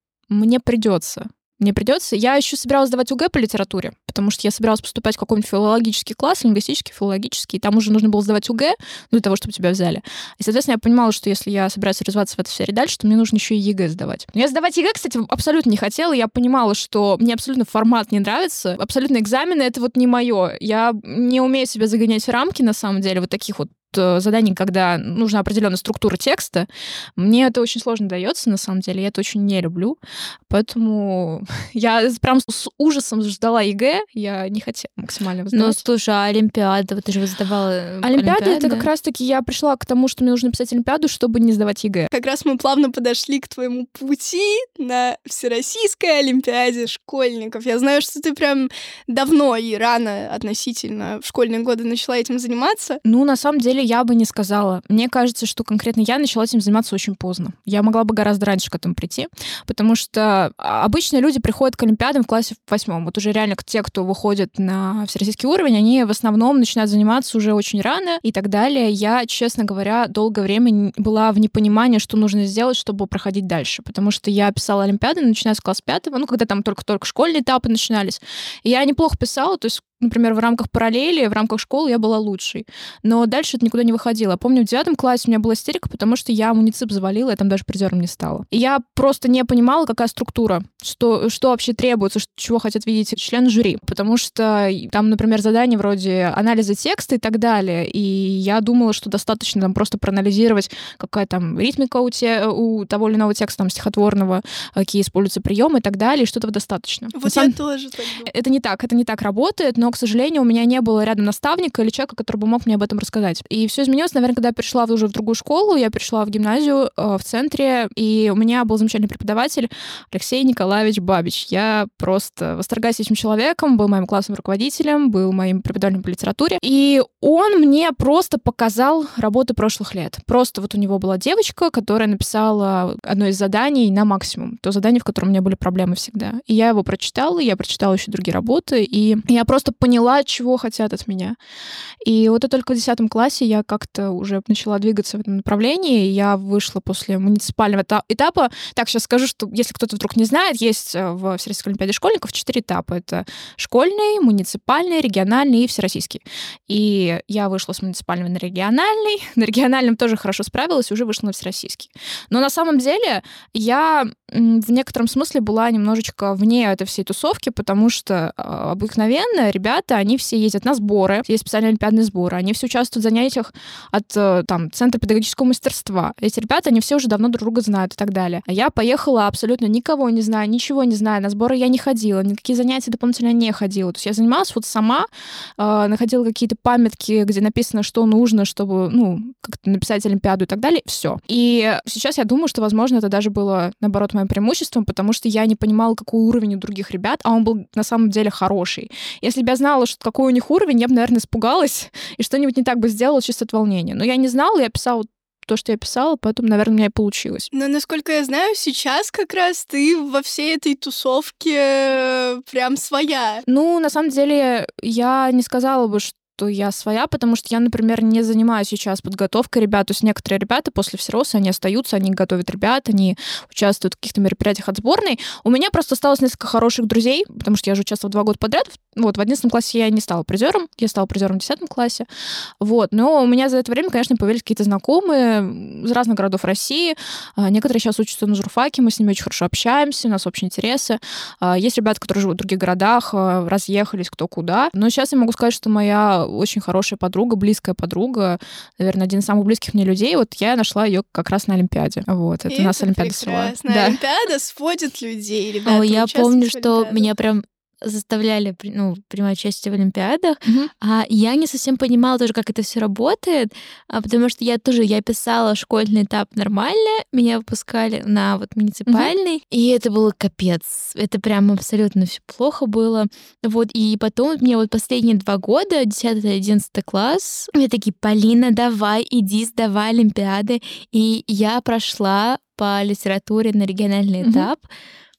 мне придется мне придется. Я еще собиралась сдавать УГ по литературе, потому что я собиралась поступать в какой-нибудь филологический класс, лингвистический, филологический, и там уже нужно было сдавать УГ для того, чтобы тебя взяли. И, соответственно, я понимала, что если я собираюсь развиваться в этой сфере дальше, то мне нужно еще и ЕГЭ сдавать. Но я сдавать ЕГЭ, кстати, абсолютно не хотела. Я понимала, что мне абсолютно формат не нравится. Абсолютно экзамены — это вот не мое. Я не умею себя загонять в рамки, на самом деле, вот таких вот заданий, когда нужна определенная структура текста, мне это очень сложно дается, на самом деле, я это очень не люблю, поэтому я прям с ужасом ждала ЕГЭ, я не хотела максимально сдавать. Ну, слушай, а Олимпиада, вот ты же сдавала э, Олимпиада, это как раз-таки я пришла к тому, что мне нужно писать Олимпиаду, чтобы не сдавать ЕГЭ. Как раз мы плавно подошли к твоему пути на Всероссийской Олимпиаде школьников. Я знаю, что ты прям давно и рано относительно в школьные годы начала этим заниматься. Ну, на самом деле, я бы не сказала. Мне кажется, что конкретно я начала этим заниматься очень поздно. Я могла бы гораздо раньше к этому прийти, потому что а, обычно люди приходят к Олимпиадам в классе в восьмом. Вот уже реально те, кто выходит на всероссийский уровень, они в основном начинают заниматься уже очень рано и так далее. Я, честно говоря, долгое время была в непонимании, что нужно сделать, чтобы проходить дальше, потому что я писала Олимпиады, начиная с класса пятого, ну, когда там только-только школьные этапы начинались. И я неплохо писала, то есть например, в рамках параллели, в рамках школы я была лучшей. Но дальше это никуда не выходило. Помню, в девятом классе у меня была истерика, потому что я муницип завалила, я там даже призером не стала. И я просто не понимала, какая структура, что, что вообще требуется, что, чего хотят видеть члены жюри. Потому что там, например, задания вроде анализа текста и так далее. И я думала, что достаточно там просто проанализировать, какая там ритмика у, те, у того или иного текста, там, стихотворного, какие используются приемы и так далее, и что-то достаточно. Вот я тоже так думаю. Это не так, это не так работает, но к сожалению, у меня не было рядом наставника или человека, который бы мог мне об этом рассказать. И все изменилось, наверное, когда я пришла уже в другую школу, я пришла в гимназию э, в центре, и у меня был замечательный преподаватель Алексей Николаевич Бабич. Я просто восторгаюсь этим человеком, был моим классным руководителем, был моим преподавателем по литературе, и он мне просто показал работы прошлых лет. Просто вот у него была девочка, которая написала одно из заданий на максимум, то задание, в котором у меня были проблемы всегда. И я его прочитала, я прочитала еще другие работы, и я просто поняла, чего хотят от меня. И вот это только в 10 классе я как-то уже начала двигаться в этом направлении. Я вышла после муниципального этапа. Так, сейчас скажу, что если кто-то вдруг не знает, есть э, в Всероссийской Олимпиаде школьников четыре этапа. Это школьный, муниципальный, региональный и всероссийский. И я вышла с муниципального на региональный. На региональном тоже хорошо справилась, уже вышла на всероссийский. Но на самом деле я в некотором смысле была немножечко вне этой всей тусовки, потому что а, обыкновенно ребята, они все ездят на сборы, есть специальные олимпиадные сборы, они все участвуют в занятиях от э, там, Центра педагогического мастерства. Эти ребята, они все уже давно друг друга знают и так далее. А я поехала абсолютно никого не знаю, ничего не знаю, на сборы я не ходила, никакие занятия дополнительно не ходила. То есть я занималась вот сама, э, находила какие-то памятки, где написано, что нужно, чтобы, ну, как-то написать Олимпиаду и так далее, все. И сейчас я думаю, что, возможно, это даже было, наоборот, моим преимуществом, потому что я не понимала, какой уровень у других ребят, а он был на самом деле хороший. Если бы я знала, что, какой у них уровень, я бы, наверное, испугалась и что-нибудь не так бы сделала чисто от волнения. Но я не знала, я писала то, что я писала, поэтому, наверное, у меня и получилось. Но, насколько я знаю, сейчас как раз ты во всей этой тусовке э, прям своя. Ну, на самом деле, я не сказала бы, что что я своя, потому что я, например, не занимаюсь сейчас подготовкой ребят. То есть некоторые ребята после всероса, они остаются, они готовят ребят, они участвуют в каких-то мероприятиях от сборной. У меня просто осталось несколько хороших друзей, потому что я же участвовала два года подряд. Вот, в 11 классе я не стала призером, я стала призером в 10 классе. Вот, но у меня за это время, конечно, появились какие-то знакомые из разных городов России. А, некоторые сейчас учатся на журфаке, мы с ними очень хорошо общаемся, у нас общие интересы. А, есть ребята, которые живут в других городах, а, разъехались кто куда. Но сейчас я могу сказать, что моя очень хорошая подруга, близкая подруга, наверное, один из самых близких мне людей. Вот я нашла ее как раз на Олимпиаде. Вот, это, это нас Олимпиада свела. Да. Олимпиада сводит людей, ребята. Я помню, что меня прям заставляли ну, принимать участие в Олимпиадах, mm-hmm. а я не совсем понимала тоже, как это все работает, а, потому что я тоже я писала школьный этап нормально, меня выпускали на вот муниципальный, mm-hmm. и это было капец, это прям абсолютно все плохо было, вот и потом мне вот последние два года, 10-11 класс, мне такие, Полина, давай, иди, сдавай Олимпиады, и я прошла по литературе на региональный mm-hmm. этап